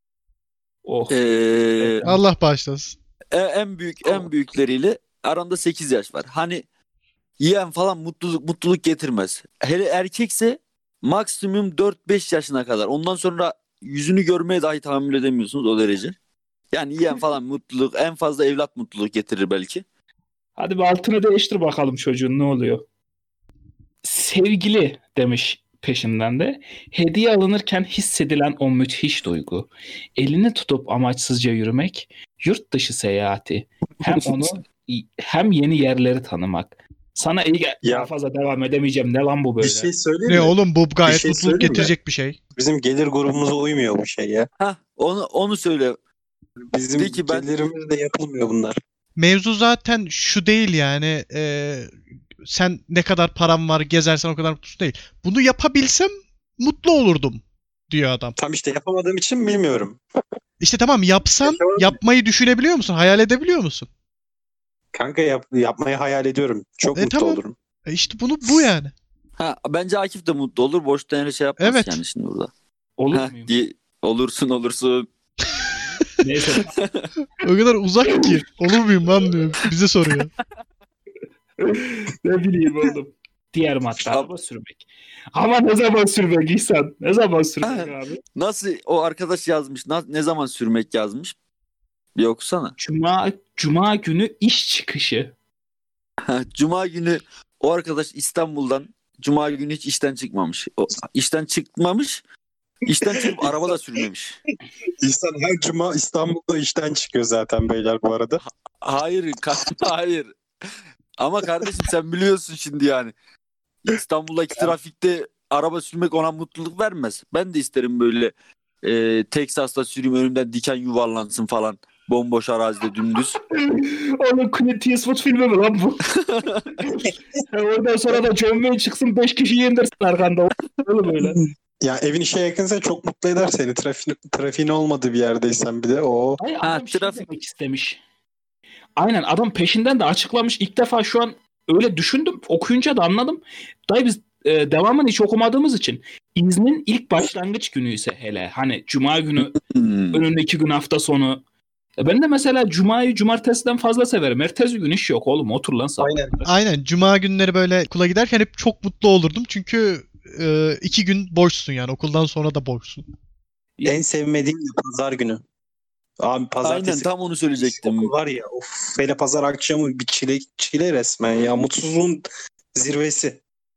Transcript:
Oh. Ee, Allah bağışlasın. e- en büyük en büyükleriyle aramda 8 yaş var. Hani yeğen falan mutluluk mutluluk getirmez. Hele erkekse maksimum 4-5 yaşına kadar. Ondan sonra yüzünü görmeye dahi tahammül edemiyorsunuz o derece. Yani yeğen falan mutluluk en fazla evlat mutluluk getirir belki. Hadi bir altını değiştir bakalım çocuğun ne oluyor. Sevgili demiş peşinden de. Hediye alınırken hissedilen o müthiş duygu. Elini tutup amaçsızca yürümek, yurt dışı seyahati. Hem onu hem yeni yerleri tanımak. Sana iyi gel. Ya. Daha fazla devam edemeyeceğim. Ne lan bu böyle? Bir şey söyleyeyim Ne mi? oğlum bu gayet şey mutluluk söyleyeyim mi? getirecek bir şey. Bizim gelir grubumuza uymuyor bu şey ya. Hah onu onu söyle. Bizim Peki ben- gelirimiz de yapılmıyor bunlar. Mevzu zaten şu değil yani e, sen ne kadar param var gezersen o kadar mutlusun değil. Bunu yapabilsem mutlu olurdum diyor adam. Tam işte yapamadığım için bilmiyorum. İşte tamam yapsan E, Tamam. yapmayı düşünebiliyor musun? Hayal edebiliyor musun? Kanka yap, yapmayı hayal ediyorum. Çok E, mutlu tamam. olurum. E işte bunu bu yani. Ha bence Akif de mutlu olur. Boşta yani şey yapmaz Evet. yani şimdi burada. Olur Ha, muyum? di- olursun olursun. Neyse. O kadar uzak ki. Olur muyum lan diyor. Bize soruyor. ne bileyim oğlum. Diğer madde araba sürmek. Ama ne zaman sürmek İhsan? Ne zaman sürmek Ha. abi? Nasıl o arkadaş yazmış? na- ne zaman sürmek yazmış? Bir okusana. Cuma Cuma günü iş çıkışı. Ha, Cuma günü o arkadaş İstanbul'dan Cuma günü hiç işten çıkmamış. O, işten çıkmamış. İşten çıkıp araba da sürmemiş. İnsan her cuma İstanbul'da işten çıkıyor zaten beyler bu arada. Hayır, ka- hayır. Ama kardeşim sen biliyorsun şimdi yani. İstanbul'daki trafikte araba sürmek ona mutluluk vermez. Ben de isterim böyle e, Texas'ta süreyim önümden diken yuvarlansın falan. Bomboş arazide dümdüz. Oğlum Clint Eastwood filmi mi lan bu? Ya Oradan sonra da John Wayne çıksın 5 kişi yendirsin arkanda. Oğlum öyle. Ya evin işe yakınsa çok mutlu eder seni. Trafik, trafiğin olmadığı bir yerdeysen bir de o. Hayır, Ha, adam şey trafik- demek istemiş. Aynen adam peşinden de açıklamış. İlk defa şu an öyle düşündüm. Okuyunca da anladım. Dayı biz e, devamını hiç okumadığımız için iznin ilk başlangıç günü ise hele hani cuma günü Hmm. önündeki gün hafta sonu. E, ben de mesela cumayı cumartesiden fazla severim. Ertesi gün iş yok oğlum otur lan sabah. Aynen. Aynen cuma günleri böyle okula giderken hep çok mutlu olurdum. Çünkü e, iki gün boşsun yani okuldan sonra da boşsun. En sevmediğim de pazar günü. Abi pazartesi Aynen tam onu söyleyecektim. Koku var ya of hele pazar akşamı bir çile, çile resmen ya mutsuzluğun zirvesi.